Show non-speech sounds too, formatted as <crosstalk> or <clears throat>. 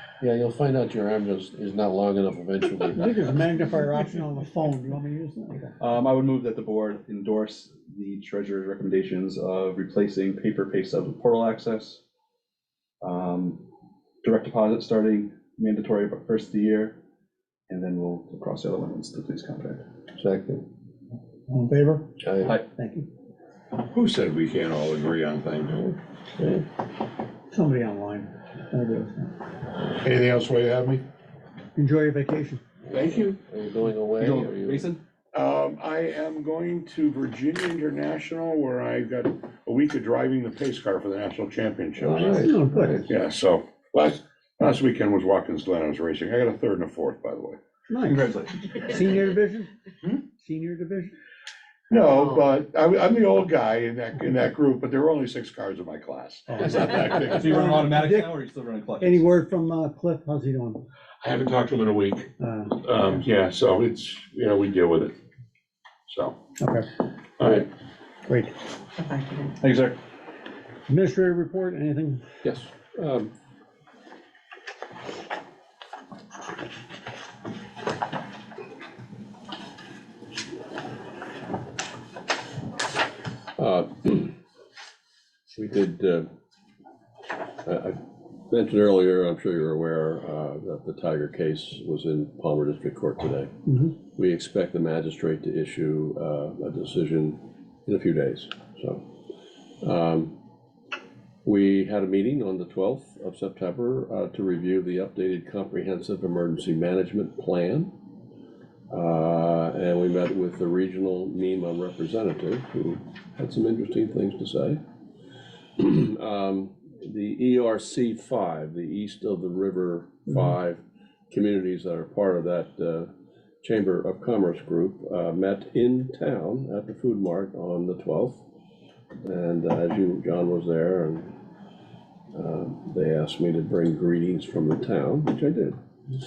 Yeah, you'll find out your arm is, is not long enough eventually. <laughs> I think there's a magnifier option on the phone, do you want me to use that? Um, I would move that the board endorse the treasurer's recommendations of replacing paper pay stubs with portal access. um, Direct deposit starting mandatory but first of the year, and then we'll we'll cross the other one once the police contract. Second. All in favor? Aye. Thank you. Who said we can't all agree on things? Okay. Somebody online. That'll do it. Anything else while you have me? Enjoy your vacation. Thank you. Are you going away? You Are go, you- Mason? Um, I am going to Virginia International where I've got a week of driving the pace car for the national championship. All right. Oh, good. Yeah, so last, last weekend was Watkins Glen, I was racing. I got a third and a fourth, by the way. Nice. Congratulations. Senior division? Hmm? Senior division? No, but I'm, I'm the old guy in that, in that group, but there were only six cars in my class. It's not that big. So you run automatic now, or are you still running clutch? Any word from uh, Cliff? How's he doing? I haven't talked to him in a week. Uh, <laughs> Um, yeah, so it's, you know, we deal with it. So, Okay, all right. great. Thank you, sir. Administrative report, anything? Yes. um, uh, <clears throat> We did, uh, I I mentioned earlier, I'm sure you're aware, uh, that the Tiger case was in Palmer District Court today. Mhm. We expect the magistrate to issue uh, a decision in a few days, so. um, we had a meeting on the twelfth of September uh, to review the updated comprehensive emergency management plan. Uh, And we met with the regional NEMA representative, who had some interesting things to say. <clears throat> Um, The ERC five, the East of the River five communities that are part of that uh, Chamber of Commerce group, uh, met in town at the Food Mart on the twelfth. And uh, as you, John was there, and um, they asked me to bring greetings from the town, which I did.